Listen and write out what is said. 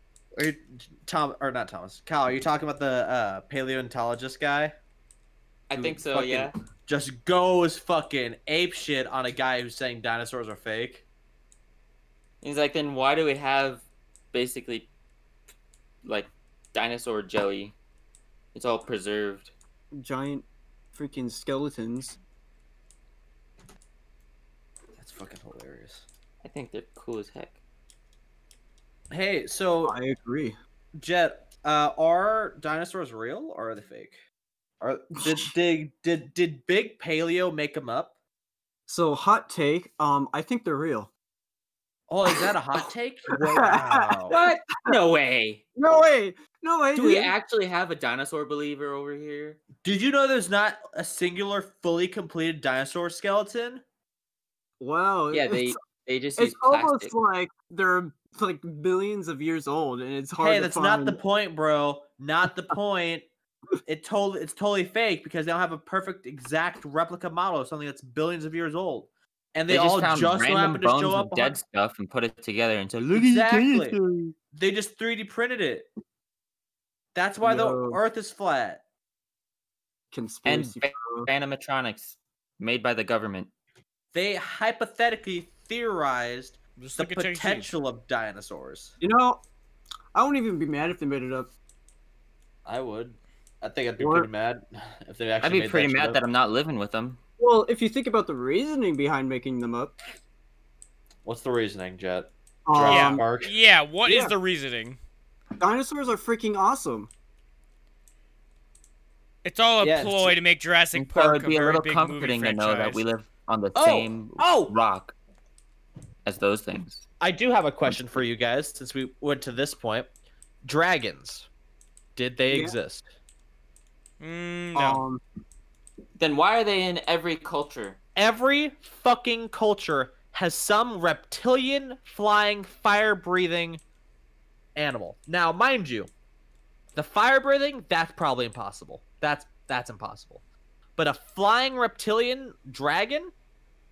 Are you Tom or not Thomas? Kyle, are you talking about the uh, paleontologist guy? I Dude, think so. fucking- Yeah. Just goes fucking ape shit on a guy who's saying dinosaurs are fake. He's like, then why do we have basically like dinosaur jelly? It's all preserved. Giant freaking skeletons. That's fucking hilarious. I think they're cool as heck. Hey, so I agree. Jet, uh, are dinosaurs real or are they fake? Are did did did, did Big Paleo make them up? So hot take. Um, I think they're real. Oh, is that a hot take? Wow. What? No way. No way. No way. Do we dude. actually have a dinosaur believer over here? Did you know there's not a singular fully completed dinosaur skeleton? Wow. Yeah, they It's, they just use it's almost plastic. like they're like billions of years old, and it's hard. hey, to that's find. not the point, bro. Not the point. It told it's totally fake because they don't have a perfect exact replica model of something that's billions of years old, and they, They, just all found just so random happen to bones show and up. dead on stuff and put it together and said, "Look at this Exactly. dinosaur." They just 3D printed it. That's why Yo. the Earth is flat. conspiracy. ba- bro. Animatronics made by the government. They hypothetically theorized Just the look at Chuck E. Cheese. potential of dinosaurs. you know, I won't even be mad if they made it up. I would. I think I'd be Or- pretty mad if they I'd be pretty mad that I'm not living with them. Well, if you think about the reasoning behind making them up, What's the reasoning, Jet? Yeah. um, Mark. Yeah. What is Yeah. the reasoning? dinosaurs are freaking awesome. It's all a Yes. ploy to make Jurassic And so Park it'd be a very little big comforting movie to know that we franchise. live on the Oh, same oh! rock as those things. I do have a question for you guys since we went to this point. Dragons, did they Yeah. exist? Mm, no. Um, Then why are they in every culture? Every fucking culture has some reptilian, flying, fire breathing animal. Now, mind you, the fire breathing, that's probably impossible. That's that's impossible. But a flying reptilian dragon,